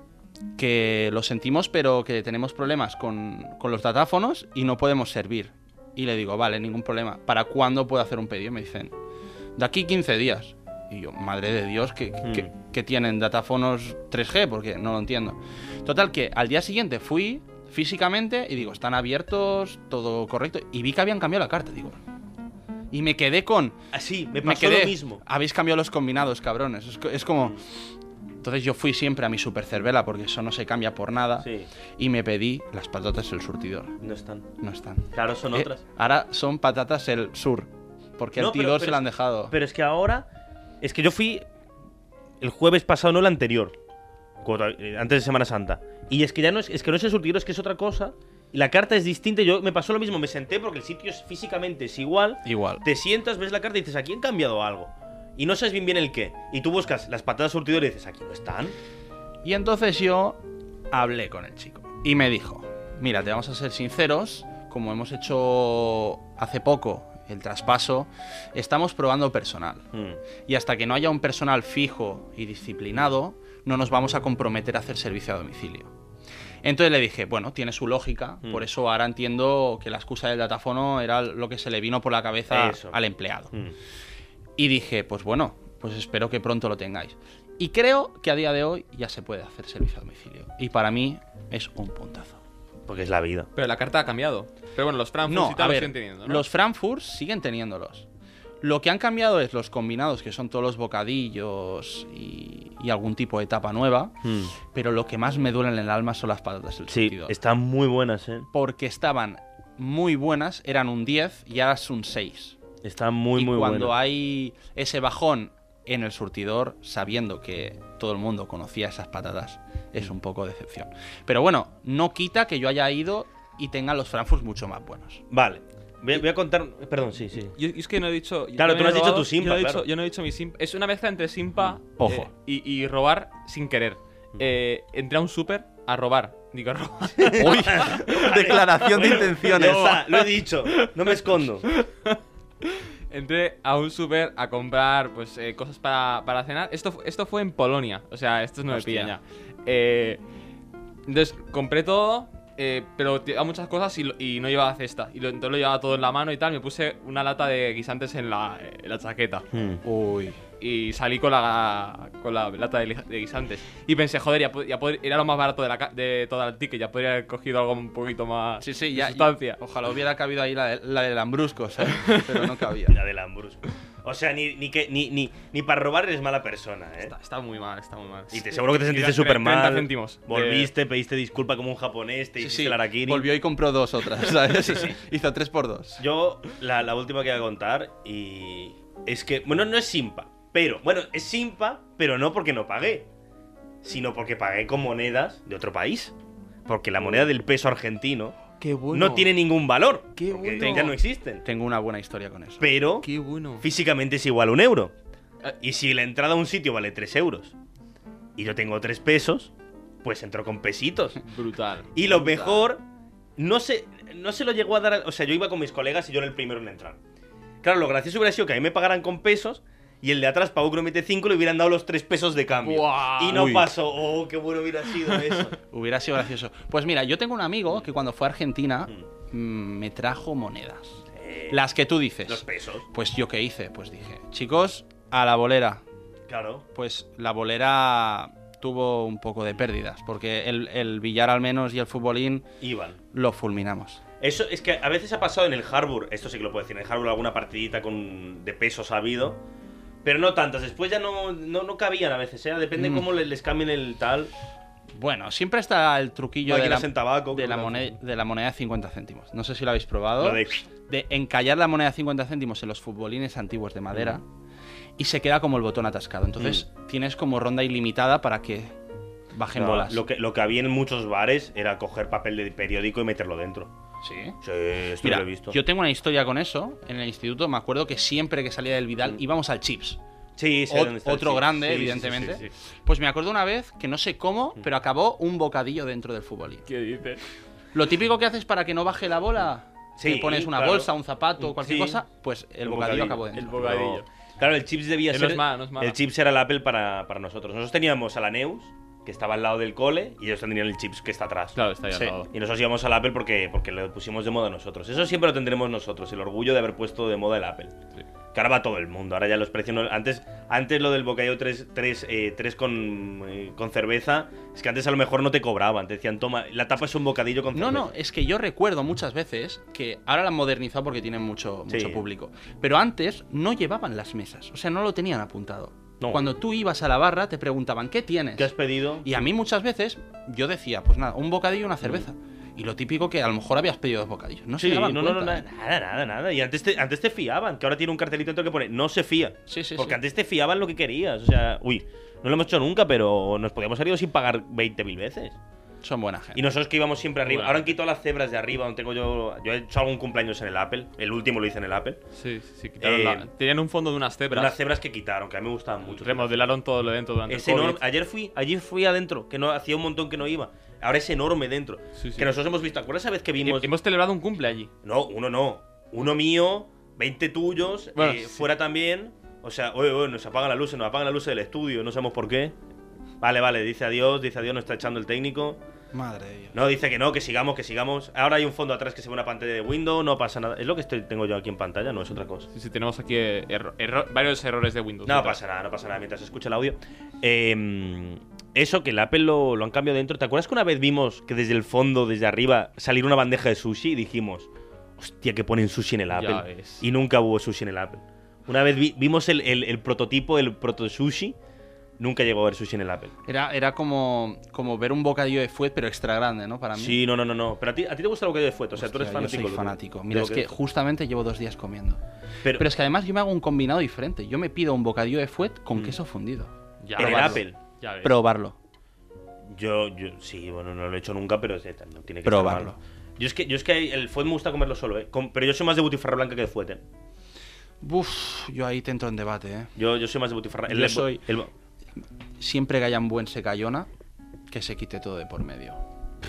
que lo sentimos pero que tenemos problemas con, con los datáfonos y no podemos servir. Y le digo, vale, ningún problema. ¿Para cuándo puedo hacer un pedido? Y me dicen, de aquí 15 días. Y yo, madre de Dios, que, que- Mm. que tienen datáfonos 3G, porque no lo entiendo. Total, que al día siguiente fui físicamente y digo, están abiertos, todo correcto. Y vi que habían cambiado la carta, digo. Y me quedé con. Así, Ah, me pasó quedé, lo mismo. Habéis cambiado los combinados, cabrones. Es, co- es como. Entonces yo fui siempre a mi super cervela, porque eso no se cambia por nada. Sí, Y me pedí las patatas del surtidor. no están. No están. Claro, son Eh, otras. ahora son patatas el sur. Porque No, el pero- tidor pero se la han es- dejado. Pero es que ahora. Es que yo fui el jueves pasado, no el anterior. cuando- eh, Antes de Semana Santa. Y es que ya no es, es que no es el surtidor, es que es otra cosa. Y la carta es distinta. Yo me pasó lo mismo, me senté porque el sitio es- físicamente es igual. Igual. Te sientas, ves la carta y dices, aquí han cambiado algo. Y no sabes bien bien el qué. Y tú buscas las patadas surtidor y dices, aquí no están. Y entonces yo hablé con el chico y me dijo, mira, te vamos a ser sinceros, como hemos hecho hace poco el traspaso, estamos probando personal. Mm. Y hasta que no haya un personal fijo y disciplinado, no nos vamos a comprometer a hacer servicio a domicilio. Entonces le dije, bueno, tiene su lógica, Mm. por eso ahora entiendo que la excusa del datafono era lo que se le vino por la cabeza Eso. al empleado. Mm. Y dije, pues bueno, pues espero que pronto lo tengáis. Y creo que a día de hoy ya se puede hacer servicio a domicilio. Y para mí es un puntazo. Porque es la vida. Pero la carta ha cambiado. Pero bueno, los Frankfurt No, y a tal lo ver, siguen teniendo, ¿no? los Frankfurt siguen teniéndolos. Lo que han cambiado es los combinados, que son todos los bocadillos y, y algún tipo de tapa nueva. Pero lo que más me duele en el alma son las patatas del Mm. Sí, surtidor. están muy buenas, ¿eh? Porque estaban muy buenas, eran un 10 y ahora es un 6. Están muy, y muy cuando buenas. hay ese bajón en el surtidor, sabiendo que todo el mundo conocía esas patatas, es un poco decepción. Pero bueno, no quita que yo haya ido y tenga los Frankfurt mucho más buenos. Vale. Voy a, voy a contar. Perdón, sí, sí. Yo, yo es que no he dicho. yo Claro, también tú no he has dicho robado, tu simpa, Yo no he, claro. dicho, yo no he dicho mi simpa. Es una mezcla entre simpa Ojo. eh, y, y robar sin querer. Eh, entré a un súper a robar. Digo, a robar. Uy, declaración de Ya intenciones. está, lo he dicho. No me escondo. Entré a un súper a comprar pues eh, cosas para, para cenar. Esto, fu- esto fue en Polonia. O sea, estos no me Hostia. pillan ya. Eh, entonces, compré todo. eh, pero llevaba muchas cosas y, lo- y no llevaba cesta. Y lo- entonces lo llevaba todo en la mano y tal. Me puse una lata de guisantes en la, en la chaqueta. Uy. y salí con la, con la lata de, li- de guisantes. Y pensé, joder, ya, po- ya pod- era lo más barato de, la, ca- de toda el ticket, ya podría haber cogido algo un poquito más Sí, sí, de ya. sustancia. Ojalá hubiera cabido ahí la, de- la del Ambrusco, ¿sabes? Pero no cabía. La del Ambrus. O sea, ni, ni, que, ni, ni, ni para robar eres mala persona, ¿eh? Está, está muy mal, está muy mal. Y te seguro que te sentiste Tre- súper 30 mal. céntimos. de- Volviste, pediste disculpa como un japonés, te Sí, hiciste sí, el harakiri. Volvió y compró dos otras, ¿sabes? Hizo tres por dos. Yo, la, la última que voy a contar, y. Es que. Bueno, no es simpa, pero. Bueno, es simpa, pero no porque no pagué. Sino porque pagué con monedas de otro país. Porque la moneda del peso argentino Qué no tiene ningún valor. Qué porque bueno. ya no existen. Tengo una buena historia con eso. Pero Qué bueno. físicamente es igual a un euro. Eh. Y si la entrada a un sitio vale 3 euros y yo tengo 3 pesos, pues entro con pesitos. Brutal. Y lo brutal. mejor, no se, no se lo llegó a dar. al- O sea, yo iba con mis colegas y yo era el primero en entrar. Claro, lo gracioso hubiera sido que a mí me pagaran con pesos y el de atrás pagó con 25 y le hubieran dado los 3 pesos de cambio. Guau. Y no Uy. pasó. Oh, qué bueno hubiera sido eso. Hubiera sido gracioso. Pues mira, yo tengo un amigo que cuando fue a Argentina mm, me trajo monedas. Eh, Las que tú los dices. pesos, Pues yo qué hice, pues dije, chicos, a la bolera. claro. Pues la bolera tuvo un poco de pérdidas, porque el, el billar al menos y el futbolín Iban. lo fulminamos. Eso es que a veces ha pasado en el Harbour, esto sí que lo puedo decir, en el Harbour alguna partidita con, de peso sabido, pero no tantas, después ya no, no, no cabían a veces, ¿eh? Mm. depende cómo le- les cambien el tal. Bueno, siempre está el truquillo de la, Máquinas en tabaco, de, creo la que moneda, hacen. de la moneda de 50 céntimos. No sé si lo habéis probado. Lo de- de encallar la moneda de 50 céntimos en los futbolines antiguos de madera Mm. y se queda como el botón atascado. Entonces tienes como ronda ilimitada para que bajen No, bolas. Lo que, lo que había en muchos bares era coger papel de periódico y meterlo dentro. Sí. Sí, esto Mira, lo he visto. yo tengo una historia con eso. En el instituto me acuerdo que siempre que salía del Mm. Vidal íbamos al Chips. Sí, sé Ot- dónde está el otro chip. grande, Sí, sí, sí, evidentemente. sí, sí. Pues me acuerdo una vez que no sé cómo, Mm. pero acabó un bocadillo dentro del futbolín. ¿Qué dices? Lo típico que haces para que no baje la bola, Sí, le pones una claro. Mm, bolsa, un zapato, cualquier Sí. cosa, pues el, El bocadillo, bocadillo, acabó dentro. El bocadillo. Pero, claro, el chips debía Que no ser. es mala, no es mala. El chips era el Apple para, para nosotros. Nosotros teníamos a la Neus, que estaba al lado del cole, y ellos tendrían el chips que está atrás. Claro, está ahí Sí. al lado. Y nosotros íbamos al Apple porque, porque lo pusimos de moda nosotros. Eso siempre lo tendremos nosotros, el orgullo de haber puesto de moda el Apple. Que ahora va todo el mundo, ahora ya los precios... no- Antes, antes lo del bocadillo 3, con, eh, con cerveza, es que antes a lo mejor no te cobraban, te decían, toma, la tapa es un bocadillo con No, cerveza. no, es que yo recuerdo muchas veces que ahora la han modernizado porque tienen mucho, Sí. mucho público. Pero antes no llevaban las mesas, o sea, no lo tenían apuntado. No. Cuando tú ibas a la barra te preguntaban, ¿qué tienes? ¿Qué has pedido? Y a mí muchas veces yo decía, pues nada, un bocadillo y una cerveza. Y lo típico que a lo mejor habías pedido dos bocadillos. No Mm. sí, se no, daban no, no, cuenta. nada, nada, nada. Y antes te, antes te fiaban, que ahora tiene un cartelito dentro que pone, no se fía. Sí, sí, Porque sí. antes te fiaban lo que querías, o sea, uy, no lo hemos hecho nunca, pero nos podíamos haber ido sin pagar 20.000 veces. Son buena gente. Y nosotros que íbamos siempre arriba. Bueno. Ahora han quitado las cebras de arriba, donde tengo yo. Yo he hecho algún cumpleaños en el Apple. El último lo hice en el Apple. Sí, sí, sí, quitaron Eh, la- Tenían un fondo de unas cebras. Unas cebras que quitaron, que a mí me gustaban mucho. Remodelaron todo lo dentro durante Es el COVID. enorme. Ayer fui, allí fui adentro, que no hacía un montón que no iba. Ahora es enorme dentro. Sí, sí. Que nosotros hemos visto. ¿Acuerdas esa vez que vimos? Hemos celebrado un cumple allí. No, uno no. Uno mío, 20 tuyos, Bueno, eh, sí. fuera también. O sea, oye, oye, nos apagan las luces, nos apagan las luces del estudio, no sabemos por qué. Vale, vale, dice adiós, dice adiós, nos está echando el técnico. Madre de Dios. No, dice que no, que sigamos, que sigamos. Ahora hay un fondo atrás que se ve una pantalla de Windows, no pasa nada. Es lo que estoy, tengo yo aquí en pantalla, no es otra cosa. Sí, sí, tenemos aquí eh, erro- erro- varios errores de Windows. No Otra. pasa nada, no pasa nada mientras se escucha el audio. Eh, eso, que el Apple lo, lo han cambiado dentro. ¿Te acuerdas que una vez vimos que desde el fondo, desde arriba, salir una bandeja de sushi y dijimos, hostia, que ponen sushi en el Ya Apple? ves. Y nunca hubo sushi en el Apple. Una vez vi- vimos el, el- el prototipo, el proto sushi, nunca llegó a haber sushi en el Apple. Era, era como, como ver un bocadillo de fuet, pero extra grande, ¿no? Para mí. Sí, no, no, no, no. Pero a ti, a ti te gusta lo que de fueto, o sea, tú eres Hostia, yo fanático. soy Luke. fanático. De Mira, lo es que es. justamente llevo dos días comiendo. Pero, Pero es que además yo me hago un combinado diferente. Yo me pido un bocadillo de fuet con queso fundido. Ya en el ves. Apple. Ya ves. Probarlo. Yo, yo, sí, bueno, no lo he hecho nunca, pero es- no tiene que Probarlo. estar malo. Yo es que, yo es que el fuet me gusta comerlo solo, ¿eh? Com- pero yo soy más de butifarra blanca que de fuet, ¿eh? Uf, yo ahí te entro en debate, ¿eh? Yo, yo soy más de butifarra. Yo soy- el- Siempre que haya un buen secayona, que se quite todo de por medio.